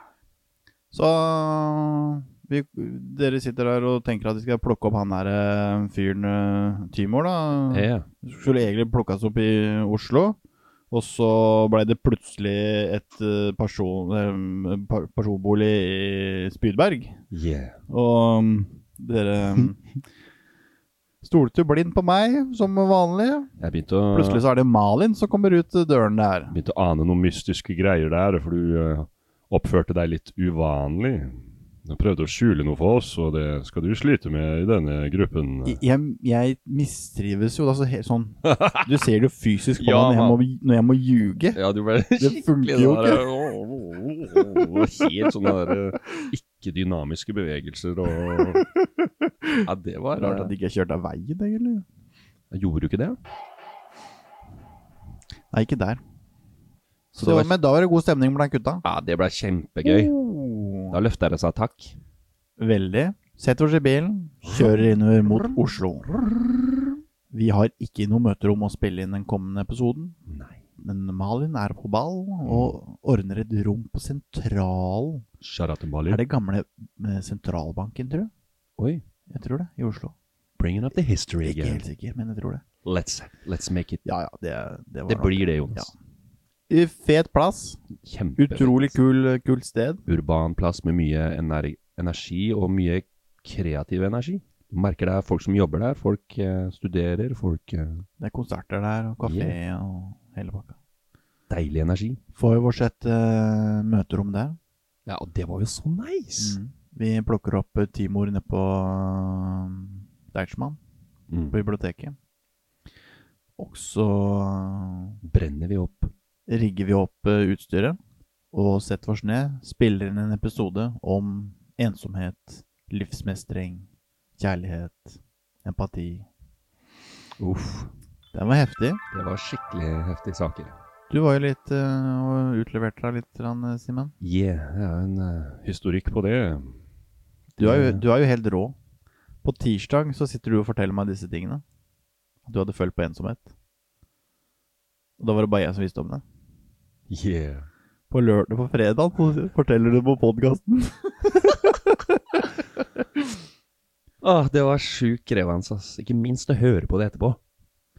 Så vi, dere sitter der og tenker at vi skal plukke opp han der eh, fyren eh, Timor, da. Ja, skulle egentlig plukkes opp i Oslo. Og så ble det plutselig et eh, person, eh, par- personbolig i Spydberg. yeah. Og mm, dere mm, stolte jo blind på meg, som vanlig. Jeg begynte å, Plutselig så er det Malin som kommer ut døren der. begynte å ane noen mystiske greier der, for du eh, oppførte deg litt uvanlig. Du prøvde å skjule noe for oss, og det skal du slite med i denne gruppen. Jeg, jeg- jeg mistrives jo. Altså, helt sånn, du ser det jo fysisk på Ja, meg når jeg, må, når jeg må ljuge. Ja, du ble Det funker jo sånn der, «Åh, åh, åh», Helt sånne der, eh, ikke-dynamiske bevegelser og Ja, det var Rart at rart. de ikke kjørte av veien, egentlig. Gjorde du ikke det? Nei, ikke der. Så Så, det var- Men da var det god stemning blant gutta. Ja, det ble kjempegøy. Oh. Da løfta jeg og sa takk. Veldig. Setter oss i bilen, kjører innover mot Oslo. Vi har ikke noe møterom å spille inn den kommende episoden. Nei. Men Malin er på ball og ordner et rom på Sentralen. Shara til Er Mali. det gamle eh, sentralbanken, tror jeg? Oi. Jeg tror det, i Oslo. Bringing up the history Ikke again. helt sikker, men jeg tror det. Let's, let's make it Ja, ja, det, det, var Det nok blir det, Jonas. I Fet plass. Kjempefett. Utrolig kul, kult sted. Urban plass med mye ener energi, og mye kreativ energi. Du merker det er folk som jobber der, folk eh, studerer, folk eh, Det er konserter der, og kafé og hele pakka. Deilig energi. Får jo vårt sett eh, møterom der. Ja, og det var jo så nice! Vi plukker opp eh, Timor nede på eh, Deichman, Mm. på biblioteket. Og så Brenner vi opp. rigger vi opp eh, utstyret og setter oss ned. Spiller inn en episode om ensomhet, livsmestring, kjærlighet, empati. Uff. Den var heftig. Det var skikkelig heftige saker. Du var jo litt eh, og utleverte deg litt, grann, eh, Simen. Yeah, det er en eh, historikk på det. Du er, jo, du er jo helt rå. På tirsdag så sitter du og forteller meg disse tingene. At du hadde følt på ensomhet. Og da var det bare jeg som visste om det. Yeah. På lørdag på fredag så forteller du på podkasten. Ah, det var sjukt krevende, ass. Ikke minst å høre på det etterpå.